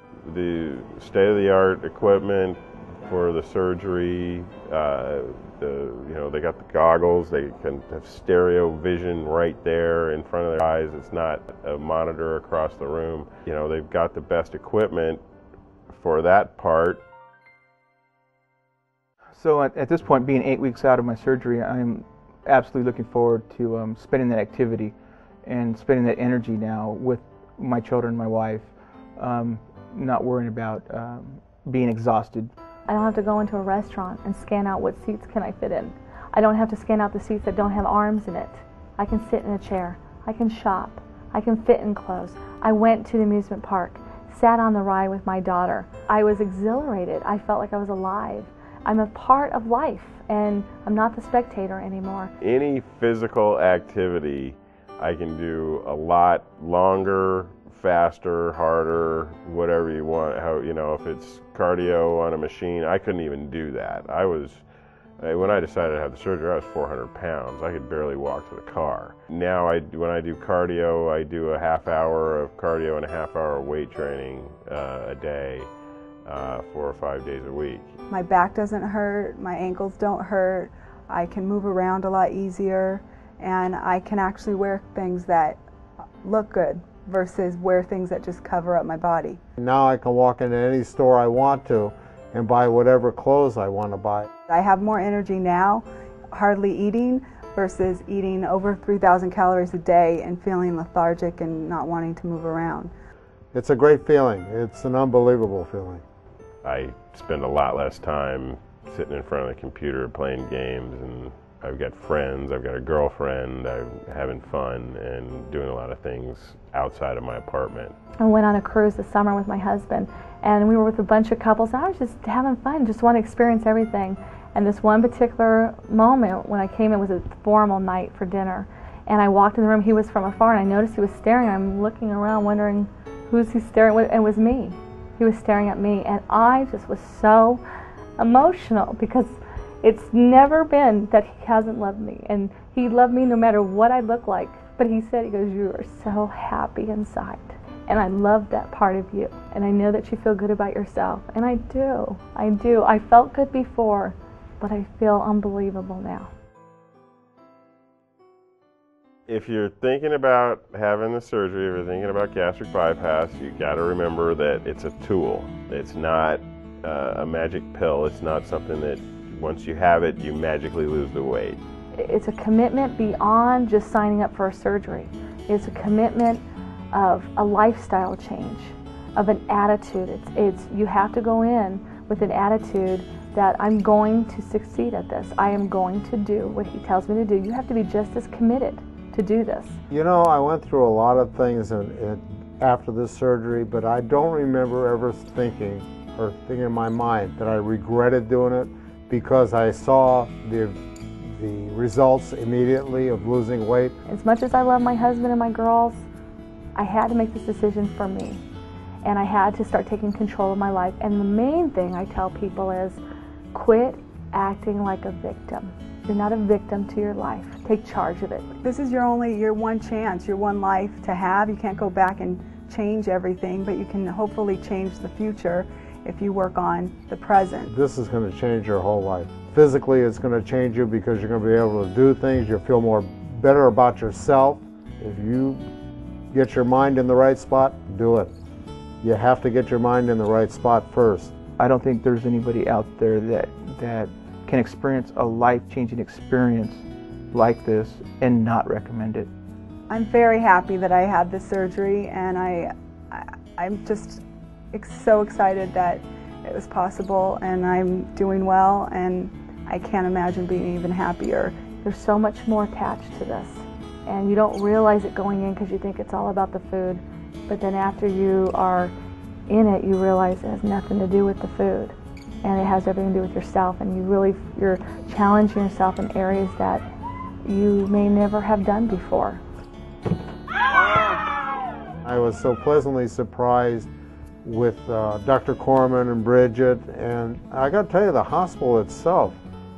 The state-of-the-art equipment for the surgery, uh, the you know they got the goggles. They can have stereo vision right there in front of their eyes. It's not a monitor across the room. You know they've got the best equipment for that part. So at, at this point being eight weeks out of my surgery i'm absolutely looking forward to um, spending that activity and spending that energy now with my children my wife um, not worrying about um, being exhausted I don't have to go into a restaurant and scan out what seats can I fit in. I don't have to scan out the seats that don't have arms in it. I can sit in a chair. I can shop. I can fit in clothes. I went to the amusement park, sat on the ride with my daughter. I was exhilarated. I felt like I was alive. I'm a part of life and I'm not the spectator anymore. Any physical activity I can do a lot longer, faster, harder, whatever you want. How you know if it's cardio on a machine, I couldn't even do that. I was when I decided to have the surgery, I was 400 pounds. I could barely walk to the car. Now, I, when I do cardio, I do a half hour of cardio and a half hour of weight training uh, a day, uh, four or five days a week. My back doesn't hurt, my ankles don't hurt, I can move around a lot easier, and I can actually wear things that look good versus wear things that just cover up my body. Now I can walk into any store I want to and buy whatever clothes I want to buy. I have more energy now, hardly eating, versus eating over 3,000 calories a day and feeling lethargic and not wanting to move around. It's a great feeling. It's an unbelievable feeling. I spend a lot less time sitting in front of the computer playing games and I've got friends, I've got a girlfriend, I'm having fun and doing a lot of things outside of my apartment. I went on a cruise this summer with my husband and we were with a bunch of couples and I was just having fun, just want to experience everything. And this one particular moment when I came in was a formal night for dinner and I walked in the room, he was from afar and I noticed he was staring. I'm looking around wondering who's he staring at, and it was me. He was staring at me and I just was so emotional because it's never been that he hasn't loved me, and he loved me no matter what I look like. But he said, he goes, you are so happy inside. And I love that part of you. And I know that you feel good about yourself. And I do. I do. I felt good before, but I feel unbelievable now. If you're thinking about having the surgery, if you're thinking about gastric bypass, you got to remember that it's a tool. It's not uh, a magic pill. It's not something that once you have it, you magically lose the weight. It's a commitment beyond just signing up for a surgery. It's a commitment of a lifestyle change, of an attitude. It's, it's you have to go in with an attitude that I'm going to succeed at this. I am going to do what he tells me to do. You have to be just as committed to do this. You know, I went through a lot of things in, in, after this surgery, but I don't remember ever thinking or thinking in my mind that I regretted doing it because I saw the, the results immediately of losing weight. As much as I love my husband and my girls, I had to make this decision for me. And I had to start taking control of my life. And the main thing I tell people is quit acting like a victim. You're not a victim to your life. Take charge of it. This is your only, your one chance, your one life to have. You can't go back and change everything, but you can hopefully change the future if you work on the present. This is going to change your whole life. Physically, it's going to change you because you're going to be able to do things. You'll feel more better about yourself. If you get your mind in the right spot, do it. You have to get your mind in the right spot first. I don't think there's anybody out there that that can experience a life-changing experience like this and not recommend it. I'm very happy that I had the surgery and I, I I'm just so excited that it was possible and I'm doing well and I can't imagine being even happier. There's so much more attached to this and you don't realize it going in because you think it's all about the food but then after you are in it you realize it has nothing to do with the food and it has everything to do with yourself and you really you're challenging yourself in areas that you may never have done before. I was so pleasantly surprised with uh, Dr. Korman and Bridget, and I got to tell you, the hospital itself